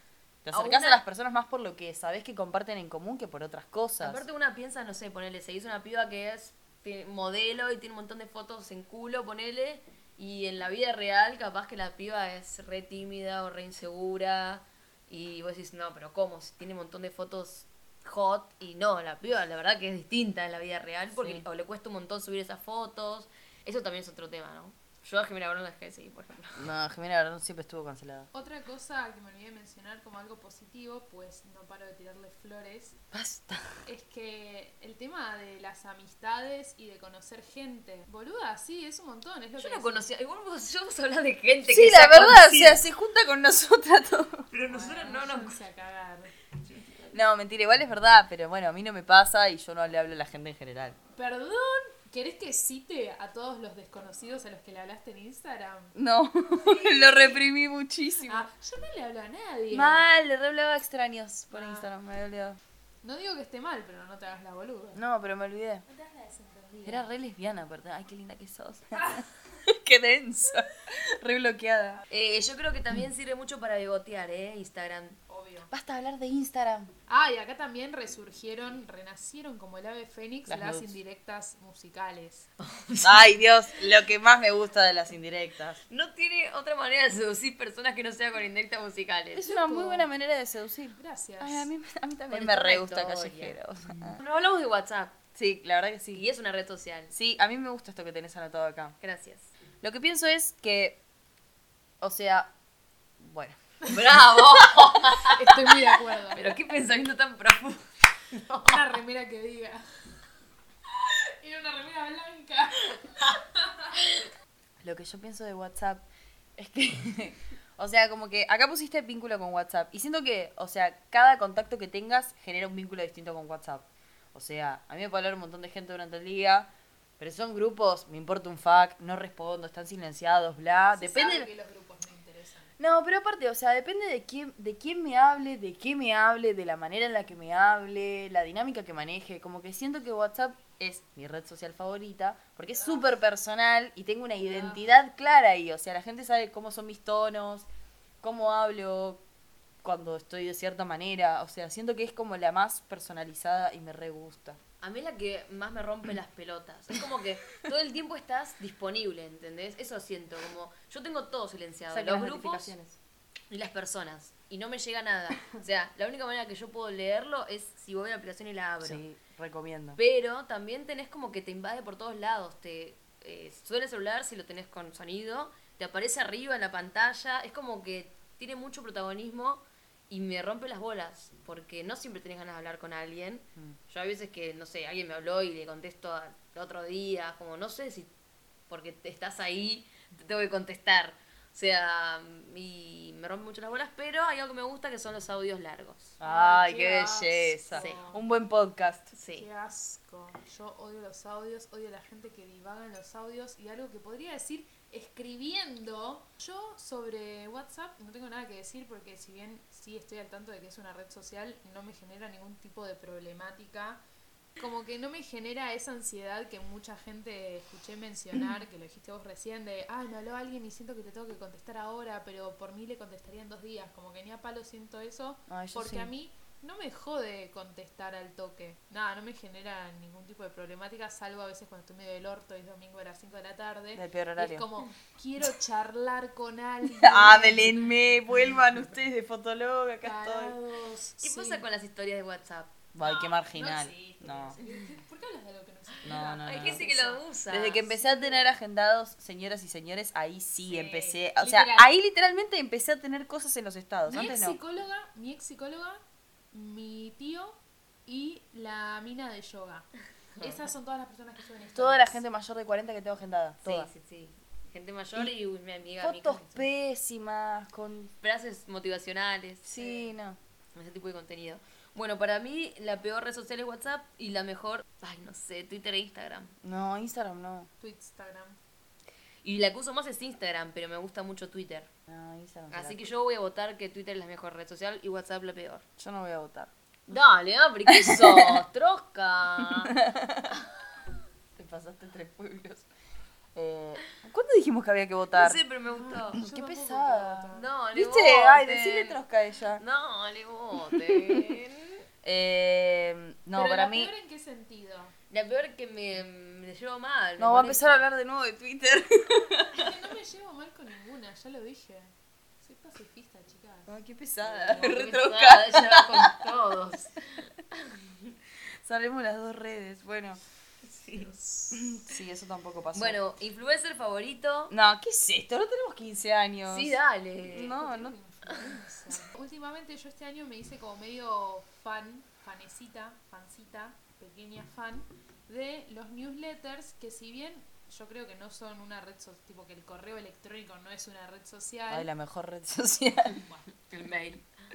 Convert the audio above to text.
Te A acercás a, una- las personas más por lo que sabés que comparten en común que por otras cosas. Aparte una piensa, no sé, ponele, se hizo una piba que es tiene- modelo y tiene un montón de fotos en culo, ponele, y en la vida real capaz que la piba es re tímida o re insegura, y vos decís, no, pero ¿cómo? Si tiene un montón de fotos hot, y no, la piba la verdad que es distinta en la vida real, porque Sí. o le cuesta un montón subir esas fotos, eso también es otro tema, ¿no? Yo a Jimena Barón la dejé de seguir, por ejemplo. No, Jimena Barón siempre estuvo cancelada. Otra cosa que me olvidé de mencionar como algo positivo, pues no paro de tirarle flores, Basta. es que el tema de las amistades y de conocer gente. Boluda, sí, es un montón. Es lo Yo que no decís. conocía, igual vos, yo vos hablas de gente Sí, que la sea verdad, o conocida. sea, se junta con nosotras todo. Pero nosotros Bueno, no yo nos empecé a cagar. No, mentira, igual es verdad, pero bueno, a mí no me pasa y yo no le hablo a la gente en general. Perdón, ¿querés que cite a todos los desconocidos a los que le hablaste en Instagram? No, lo reprimí muchísimo. Ah, yo no le hablo a nadie. Mal, le re hablaba extraños por Ah. Instagram, me había olvidado. No digo que esté mal, pero no te hagas la boluda. No, pero me olvidé. No te hagas la desentendida. Era re lesbiana, ¿verdad? Ay, qué linda que sos. qué densa. Re bloqueada. Eh, yo creo que también sirve mucho para bigotear, ¿eh? Instagram. Obvio. Basta de hablar de Instagram. Ah, y acá también resurgieron, renacieron como el ave fénix Las las, nudes. indirectas musicales. Ay, Dios, lo que más me gusta de las indirectas. No tiene otra manera de seducir personas que no sea con indirectas musicales. Es una muy buena manera de seducir. Gracias. Ay, a mí, a mí también Con me esta re gusta historia. Callejeros. No hablamos de WhatsApp. Sí, la verdad que sí. Y es una red social. Sí, a mí me gusta esto que tenés anotado acá. Gracias. Lo que pienso es que, o sea, bueno. ¡Bravo! Estoy muy de acuerdo. Pero qué pensamiento tan profundo. Una remera que diga. Era una remera blanca. Lo que yo pienso de WhatsApp es que, o sea, como que acá pusiste vínculo con WhatsApp y siento que, o sea, cada contacto que tengas genera un vínculo distinto con WhatsApp. O sea, a mí me puede hablar un montón de gente durante el día, pero son grupos, me importa un fuck, no respondo, están silenciados, bla. Se Depende. sabe que los grupos me interesan. No, pero aparte, o sea, depende de quién, de quién me hable, de qué me hable, de la manera en la que me hable, la dinámica que maneje. Como que siento que WhatsApp es mi red social favorita, porque es súper personal y tengo una identidad clara ahí. O sea, la gente sabe cómo son mis tonos, cómo hablo, cuando estoy de cierta manera. O sea, siento que es como la más personalizada y me re gusta. A mí es la que más me rompe las pelotas. Es como que todo el tiempo estás disponible, ¿entendés? Eso siento, como yo tengo todo silenciado, Saca los las grupos notificaciones. y las personas, y no me llega nada. O sea, la única manera que yo puedo leerlo es si voy a la aplicación y la abro. Sí, recomiendo. Pero también tenés como que te invade por todos lados. Te eh, suena el celular si lo tenés con sonido, te aparece arriba en la pantalla. Es como que tiene mucho protagonismo y me rompe las bolas. Porque no siempre tenés ganas de hablar con alguien. Yo hay veces que, no sé, alguien me habló y le contesto al otro día. Como no sé si porque te- estás ahí te tengo que contestar. O sea, y me rompe mucho las bolas, pero hay algo que me gusta que son los audios largos. Ay, qué Ay, qué belleza. asco. Un buen podcast. Sí. Qué asco. Yo odio los audios, odio la gente que divaga en los audios y algo que podría decir escribiendo. Yo sobre WhatsApp no tengo nada que decir porque si bien sí estoy al tanto de que es una red social, no me genera ningún tipo de problemática. Como que no me genera esa ansiedad que mucha gente escuché mencionar, que lo dijiste vos recién, de, ah, me habló alguien y siento que te tengo que contestar ahora, pero por mí le contestaría en dos días. Como que ni a palo siento eso. Ay, yo Porque sí. a mí no me jode contestar al toque. Nada, no me genera ningún tipo de problemática, salvo a veces cuando estoy medio del orto y es domingo a las 5 de la tarde. Del peor Y horario. es como, quiero charlar con alguien. Háblenme, Ah, vuelvan ustedes de Fotolog, acá estoy. Tarados, ¿Qué sí. pasa con las historias de WhatsApp? Ay, qué marginal. no existe, No, no ¿Por qué hablas de lo que no sé? no, no. Hay no. gente que lo usa. Desde que empecé a tener agendados, señoras y señores, ahí sí, Sí, empecé. O sea, literal. ahí literalmente empecé a tener cosas en los estados. Mi ex Antes no. psicóloga, mi ex psicóloga, mi tío y la mina de yoga. Esas son todas las personas que suben Toda la historias. gente mayor de 40 que tengo agendada. Sí, Toda. sí, sí. Gente mayor y, uy, mi amiga. mi Fotos condición. pésimas, con. Frases motivacionales. Sí, no. Ese tipo de contenido. Bueno, para mí la peor red social es WhatsApp y la mejor, ay, no sé, Twitter e Instagram. No, Instagram no. Tu Instagram. Y la que uso más es Instagram, pero me gusta mucho Twitter. No, Instagram. Así será. que yo voy a votar que Twitter es la mejor red social y WhatsApp la peor. Yo no voy a votar. Dale, Apri, ¿qué sos? Trosca. Te pasaste tres pueblos. Eh, ¿Cuándo dijimos que había que No votar? sé, pero me gustó. Yo Qué tampoco pesada. quiero votar. No, le ¿Viste? voten. Ay, decirle trosca a ella. No, le voten. Eh, no, Pero para la mí. peor en qué sentido? La peor que me, me llevo mal. me No, va a molesta. empezar a hablar de nuevo de Twitter. Es que no me llevo mal con ninguna, ya lo dije. Soy pacifista, chicas. Ay, qué pesada. No, qué Retrosca. pesada, ya va con todos. Salimos las dos redes. Bueno. Sí. eso tampoco pasó. Bueno, influencer favorito. No, ¿qué es esto? No tenemos 15 años. Sí, dale. No, no. Influenza. Últimamente yo este año me hice como medio fan, fanecita, fancita, pequeña fan, de los newsletters que si bien yo creo que no son una red social, tipo que el correo electrónico no es una red social. Ay, la mejor red social. Bueno, El mail.